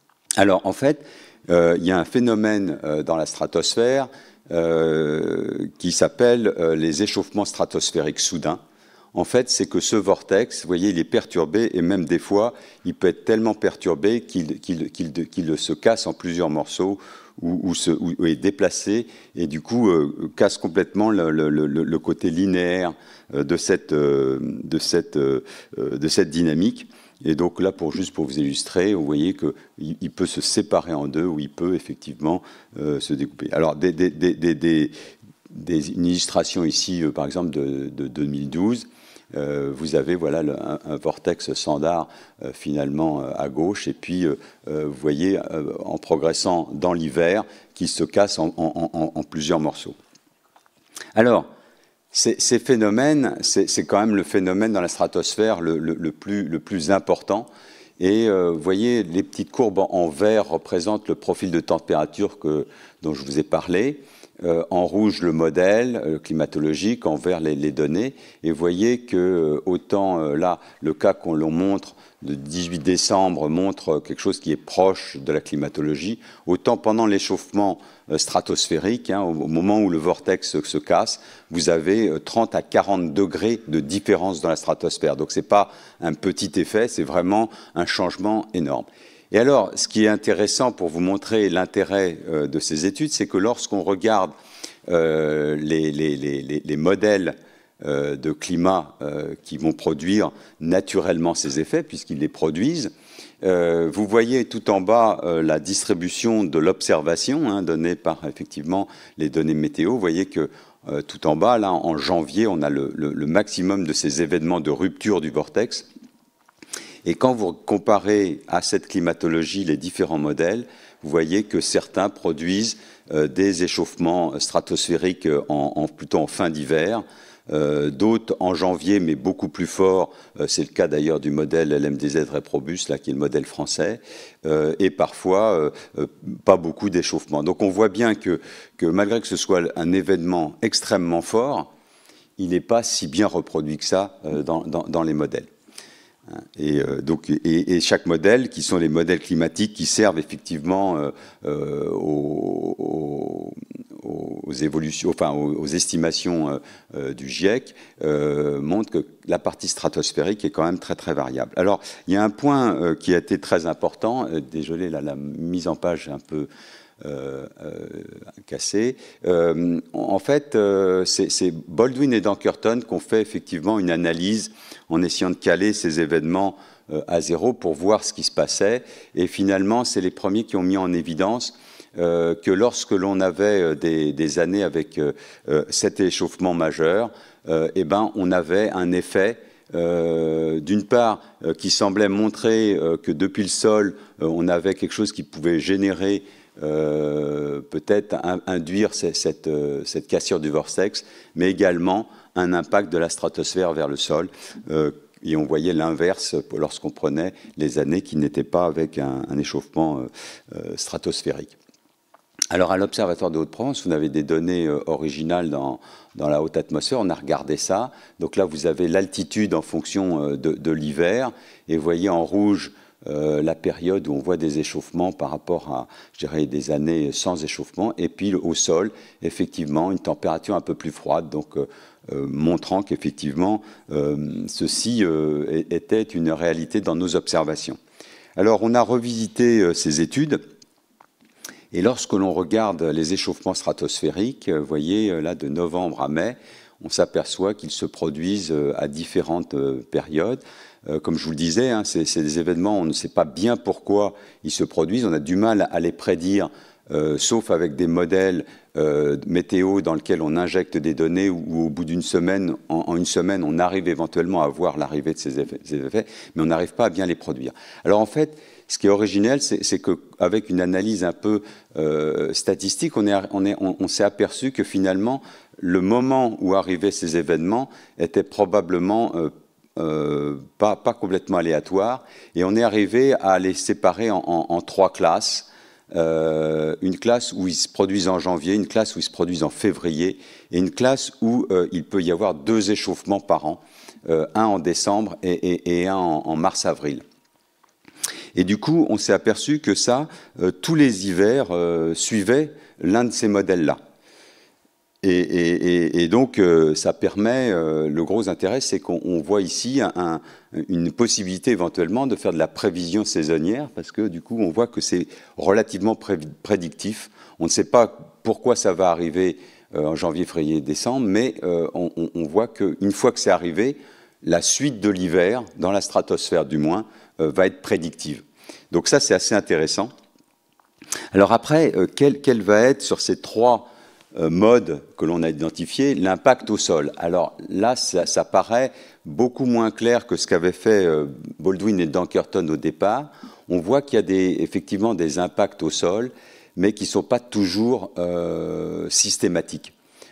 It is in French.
Alors en fait, il y a un phénomène dans la stratosphère euh, qui s'appelle euh, les échauffements stratosphériques soudains. En fait, c'est que ce vortex, vous voyez, il est perturbé et même des fois, il peut être tellement perturbé qu'il se casse en plusieurs morceaux ou, est déplacé et du coup euh, casse complètement le, côté linéaire de cette, dynamique. Et donc là, pour, juste pour vous illustrer, vous voyez qu'il il peut se séparer en deux, ou il peut effectivement euh, se découper. Alors, une illustration ici, euh, par exemple, de, 2012. Euh, vous avez voilà un, vortex standard finalement à gauche et puis vous voyez en progressant dans l'hiver qui se casse en, en plusieurs morceaux. Alors ces, phénomènes, c'est quand même le phénomène dans la stratosphère le, plus, important. Et euh, vous voyez, les petites courbes en vert représentent le profil de température dont je vous ai parlé. Euh, en rouge, le modèle euh, climatologique, en vert, les, données. Et voyez que autant là, le cas qu'on l'on montre de 18 décembre montre quelque chose qui est proche de la climatologie, autant pendant l'échauffement euh, stratosphérique, hein, au, moment où le vortex se, casse, vous avez 30 euh, à 40 degrés de différence dans la stratosphère. Donc ce n'est pas un petit effet, c'est vraiment un changement énorme. Et alors, ce qui est intéressant pour vous montrer l'intérêt euh, de ces études, c'est que lorsqu'on regarde les, les, modèles de climat qui vont produire naturellement ces effets, puisqu'ils les produisent, euh, vous voyez tout en bas euh, la distribution de l'observation hein, donnée par effectivement les données météo. Vous voyez que tout en bas, là, en janvier, on a le, maximum de ces événements de rupture du vortex. Et quand vous comparez à cette climatologie les différents modèles, vous voyez que certains produisent des échauffements stratosphériques en, plutôt en fin d'hiver, euh, d'autres en janvier, mais beaucoup plus forts. Euh, c'est le cas d'ailleurs du modèle LMDZ Reprobus, là, qui est le modèle français, euh, et parfois pas beaucoup d'échauffement. Donc on voit bien que, malgré que ce soit un événement extrêmement fort, il n'est pas si bien reproduit que ça dans les modèles. Et, euh, donc, et, chaque modèle, qui sont les modèles climatiques qui servent effectivement euh, euh, aux, évolutions, enfin aux, estimations du GIEC, montre que la partie stratosphérique est quand même très très variable. Alors, il y a un point qui a été très important. désolé, la mise en page est un peu cassé. Euh, en fait, c'est Baldwin et Dankerton qui ont fait effectivement une analyse en essayant de caler ces événements à zéro pour voir ce qui se passait. Et finalement, c'est les premiers qui ont mis en évidence que lorsque l'on avait des, années avec cet échauffement majeur, eh ben, on avait un effet d'une part qui semblait montrer que depuis le sol, on avait quelque chose qui pouvait générer euh, peut-être induire cette, euh, cette, cassure du vortex, mais également un impact de la stratosphère vers le sol. Euh, et on voyait l'inverse lorsqu'on prenait les années qui n'étaient pas avec un, échauffement stratosphérique. Alors à l'Observatoire de Haute-Provence, vous avez des données originales dans, dans, la haute atmosphère, on a regardé ça. Donc là, vous avez l'altitude en fonction de, de l'hiver, et vous voyez en rouge euh, la période où on voit des échauffements par rapport à, je des années sans échauffement, et puis au sol, effectivement, une température un peu plus froide, donc euh, euh, montrant qu'effectivement, ceci était une réalité dans nos observations. Alors, on a revisité ces études. Et lorsque l'on regarde les échauffements stratosphériques, vous voyez, là, de novembre à mai, on s'aperçoit qu'ils se produisent à différentes périodes. Euh, comme je vous le disais, hein, c'est des événements, on ne sait pas bien pourquoi ils se produisent, on a du mal à les prédire, euh, sauf avec des modèles euh, météo dans lesquels on injecte des données où, au bout d'une semaine, en, une semaine, on arrive éventuellement à voir l'arrivée de ces effets, mais on n'arrive pas à bien les produire. Alors en fait, ce qui est originel, c'est qu'avec une analyse un peu statistique, on, s'est aperçu que finalement, le moment où arrivaient ces événements était probablement pas, complètement aléatoire, et on est arrivé à les séparer en, trois classes. Euh, une classe où ils se produisent en janvier, une classe où ils se produisent en février, et une classe où euh, il peut y avoir deux échauffements par an, un en décembre et, un en, mars-avril. Et du coup, on s'est aperçu que ça, tous les hivers suivaient l'un de ces modèles-là. Et, donc, euh, ça permet, euh, le gros intérêt, c'est qu'on voit ici une possibilité éventuellement de faire de la prévision saisonnière, parce que du coup, on voit que c'est relativement prédictif. On ne sait pas pourquoi ça va arriver euh, en janvier, février, décembre, mais on, voit qu'une fois que c'est arrivé, la suite de l'hiver, dans la stratosphère du moins, va être prédictive. Donc ça, c'est assez intéressant. Alors après, quel, quel, va être sur ces trois euh, mode que l'on a identifié, l'impact au sol. Alors là, ça, paraît beaucoup moins clair que ce qu'avaient fait euh, Baldwin et Dankerton au départ. On voit qu'il y a effectivement des impacts au sol, mais qui ne sont pas toujours euh, systématiques.